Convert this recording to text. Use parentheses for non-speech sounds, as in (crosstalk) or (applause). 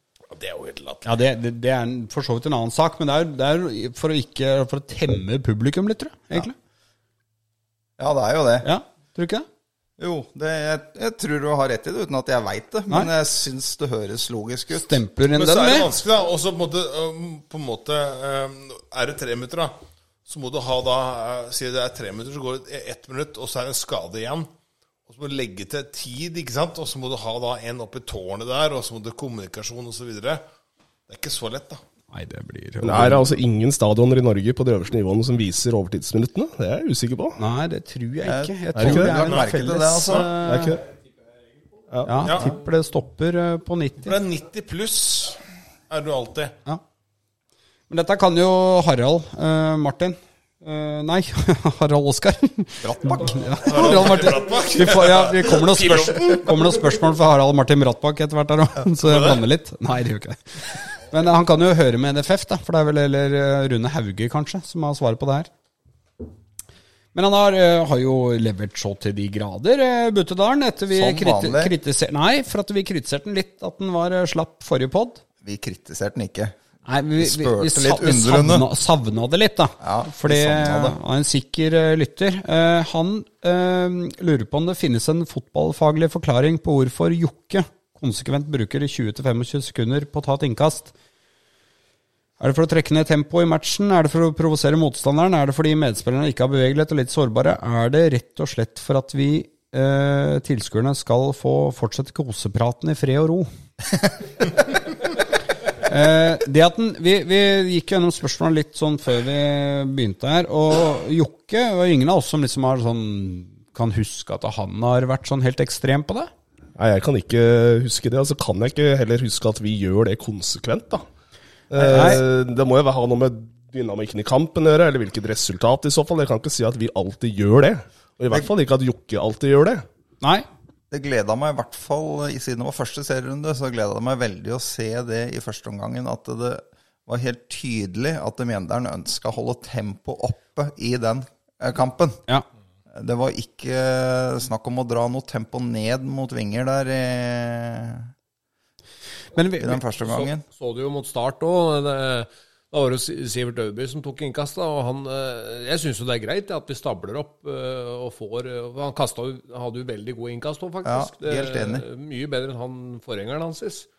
Det er jo helt latterlig. ja, det, det, det er en- for så vidt en annen sak, men det er, det er jo for, å ikke, for å temme publikum litt, tror jeg. Egentlig. Ja, det er jo det. Ja, tror du ikke det? Jo, det, jeg, jeg tror du har rett i det, uten at jeg veit det. Men jeg syns det høres logisk ut. Stempler en eh? Men så den er det med? vanskelig, da. Og så på en måte, øhm, på en måte øhm, Er det tre minutter, da, så må du ha da øh, Si det er tre minutter, så går det ett minutt, og så er det en skade igjen. Og så må du legge til tid, ikke sant? Og så må du ha da en opp i tårnet der, og så må du ha kommunikasjon og så videre Det er ikke så lett, da. Nei, det blir Men er det altså ingen stadioner i Norge på de øverste nivåene som viser overtidsminuttene? Det er jeg usikker på. Nei, det tror jeg ikke. Jeg ikke tror det? det er Du en har merket felles det, altså. Det er ikke det. eh, Ja, tipper det stopper eh, på 90. For det er 90 pluss er du alltid. Ja. Men dette kan jo Harald eh, Martin Eh, Nei, (laughs) Harald Oskar. Brattbakk. Ja, Harald Martin. Brattbakk. Vi, får, ja, vi kommer noen spørs kommer noen spørsmål fra Harald Martin Brattbakk etter hvert, her også, så jeg blander litt. Nei, det gjør ikke det. Men eh, han kan jo høre med NFF, da, for det er vel eller eh, Rune Hauge kanskje som har svaret på det her. Men han har, eh, har jo levert så til de grader, eh, Buttedalen, etter vi Som kriti vanlig. kritiserte Nei, for at vi kritiserte den litt, at den var eh, slapp forrige pod. Vi kritiserte den ikke. Nei, vi, vi, vi, spurte sa- litt vi undrende. savna, savna det litt, da. Ja, vi Fordi savna det. han er en sikker eh, lytter. Eh, han eh, lurer på om det finnes en fotballfaglig forklaring på hvorfor Jokke konsekvent bruker 20-25 sekunder på å ta et innkast. Er det for å trekke ned tempoet i matchen? Er det for å provosere motstanderen? Er det fordi medspillerne ikke har bevegelighet og litt sårbare? Er det rett og slett for at vi eh, tilskuerne skal få fortsette kosepraten i fred og ro? Eh, det at den, vi, vi gikk gjennom spørsmålet litt sånn før vi begynte her, og Jokke og ingen av oss som liksom har sånn kan huske at han har vært sånn helt ekstrem på det. Nei, jeg kan ikke huske det. Og så kan jeg ikke heller huske at vi gjør det konsekvent, da. Eh, Det må jo ha noe med dynamikken i kampen å gjøre, eller hvilket resultat i så fall. Jeg kan ikke si at vi alltid gjør det. Og i hvert fall ikke at Jokke alltid gjør det. Nei. Det gleda meg i hvert fall, i- siden det var første serierunde, så gleda det meg veldig å se det i første omgangen. At det var helt tydelig at Mjenderen ønska å holde tempoet oppe i den eh, kampen. Ja. Det var ikke snakk om å dra noe tempo ned mot vinger der i, Men vi, i den første omgangen. Så, så du jo mot start òg. Da var det jo Si- Sivert Øyby som tok innkastet. Og han, eh, jeg syns jo det er greit at vi stabler opp eh, og får eh, og Han kastet, jo- hadde jo veldig gode innkast òg, faktisk. Ja, helt Det er enig. Mye bedre enn han forgjengeren hans. Sist.